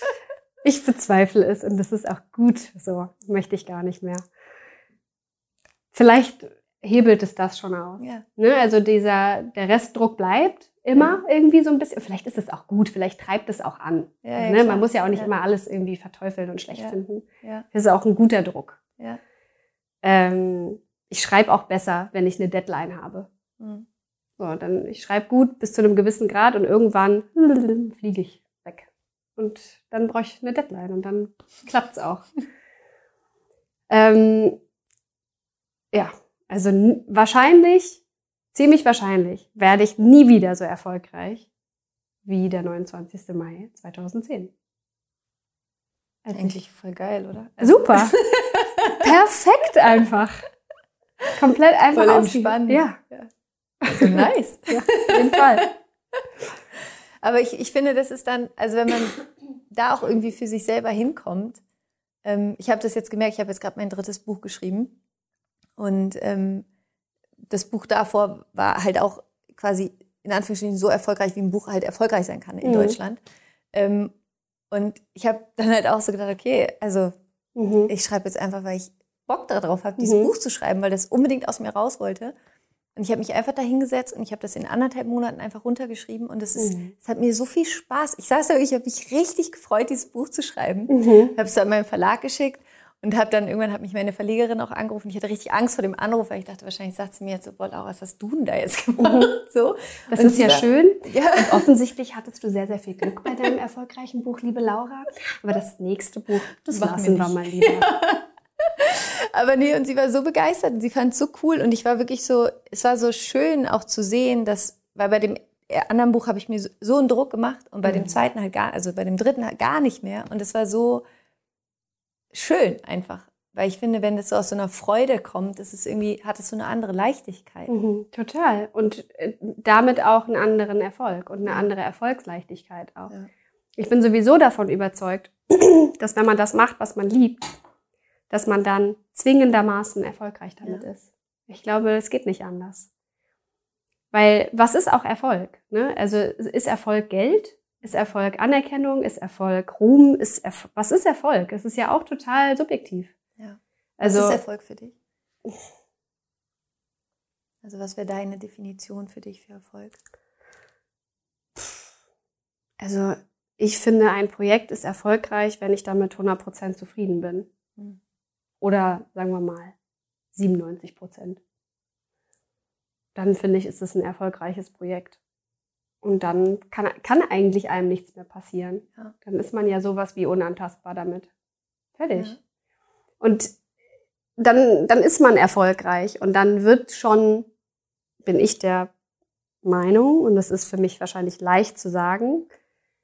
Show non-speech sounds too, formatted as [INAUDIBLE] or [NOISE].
Ich bezweifle es und das ist auch gut so. Möchte ich gar nicht mehr. Vielleicht hebelt es das schon aus. Ja. Ne? Also dieser, der Restdruck bleibt, Immer irgendwie so ein bisschen. Vielleicht ist es auch gut, vielleicht treibt es auch an. Ja, ja, ne? Man muss ja auch nicht Ja. immer alles irgendwie verteufeln und schlecht finden. Ja, Das ist auch ein guter Druck. ja. Ähm, ich schreibe auch besser, wenn ich eine Deadline habe. Mhm. So, dann ich schreibe gut bis zu einem gewissen Grad und irgendwann [LAUGHS] fliege ich weg. Und dann brauche ich eine Deadline und dann [LAUGHS] klappt's auch. ähm, ja, also wahrscheinlich, ziemlich wahrscheinlich, werde ich nie wieder so erfolgreich wie der 29. Mai 2010. Als ich- Eigentlich voll geil, oder? Also Super. [LAUGHS] Perfekt einfach. Komplett einfach Voll ausge- entspannt. Ja, Also nice. [LAUGHS] ja, auf jeden Fall. [LAUGHS] Aber ich, ich finde, das ist dann, also wenn man da auch irgendwie für sich selber hinkommt, ähm, ich habe das jetzt gemerkt, ich habe jetzt gerade mein drittes Buch geschrieben und ähm, das Buch davor war halt auch quasi in Anführungsstrichen so erfolgreich, wie ein Buch halt erfolgreich sein kann in Mhm. Deutschland. Ähm, und ich habe dann halt auch so gedacht, okay, also Mhm. ich schreibe jetzt einfach, weil ich Bock darauf habe, dieses Mhm. Buch zu schreiben, weil das unbedingt aus mir raus wollte. Und ich habe mich einfach da hingesetzt und ich habe das in anderthalb Monaten einfach runtergeschrieben und es ist, Mhm. es hat mir so viel Spaß. Ich saß da, ich habe mich richtig gefreut, dieses Buch zu schreiben. Mhm. Habe es dann meinem Verlag geschickt und habe dann irgendwann hat mich meine Verlegerin auch angerufen. Ich hatte richtig Angst vor dem Anruf, weil ich dachte, wahrscheinlich sagt sie mir jetzt so, boah, Laura, was hast du denn da jetzt gemacht? So. Mhm. Das Und ist ja schön. Ja. Und offensichtlich hattest du sehr, sehr viel Glück bei deinem erfolgreichen Buch, liebe Laura. Aber das nächste Buch, das lassen wir mal lieber. [LAUGHS] Aber nee, und sie war so begeistert und sie fand es so cool und ich war wirklich so, es war so schön auch zu sehen, dass, weil bei dem anderen Buch habe ich mir so, einen Druck gemacht und bei dem Mhm. zweiten halt gar, also bei dem dritten halt gar nicht mehr und es war so schön einfach, weil ich finde, wenn das so aus so einer Freude kommt, das ist irgendwie, hat es so eine andere Leichtigkeit. Mhm, total. Und äh, damit auch einen anderen Erfolg und eine andere Erfolgsleichtigkeit auch. Ja. Ich bin sowieso davon überzeugt, [CLEARS THROAT] dass wenn man das macht, was man liebt, dass man dann zwingendermaßen erfolgreich damit Ja. ist. Ich glaube, es geht nicht anders. Weil was ist auch Erfolg? Ne? Also ist Erfolg Geld? Ist Erfolg Anerkennung? Ist Erfolg Ruhm? Ist Erf was ist Erfolg? Es ist ja auch total subjektiv. Ja. Also was ist Erfolg für dich? Also was wäre deine Definition für dich für Erfolg? Also ich finde, ein Projekt ist erfolgreich, wenn ich damit 100% zufrieden bin. Hm. Oder sagen wir mal 97%. Dann finde ich, ist es ein erfolgreiches Projekt. Und dann kann, kann eigentlich einem nichts mehr passieren. Ja. Dann ist man ja sowas wie unantastbar damit. Fertig. Ja. Und dann, dann ist man erfolgreich und dann wird schon, bin ich der Meinung, und das ist für mich wahrscheinlich leicht zu sagen,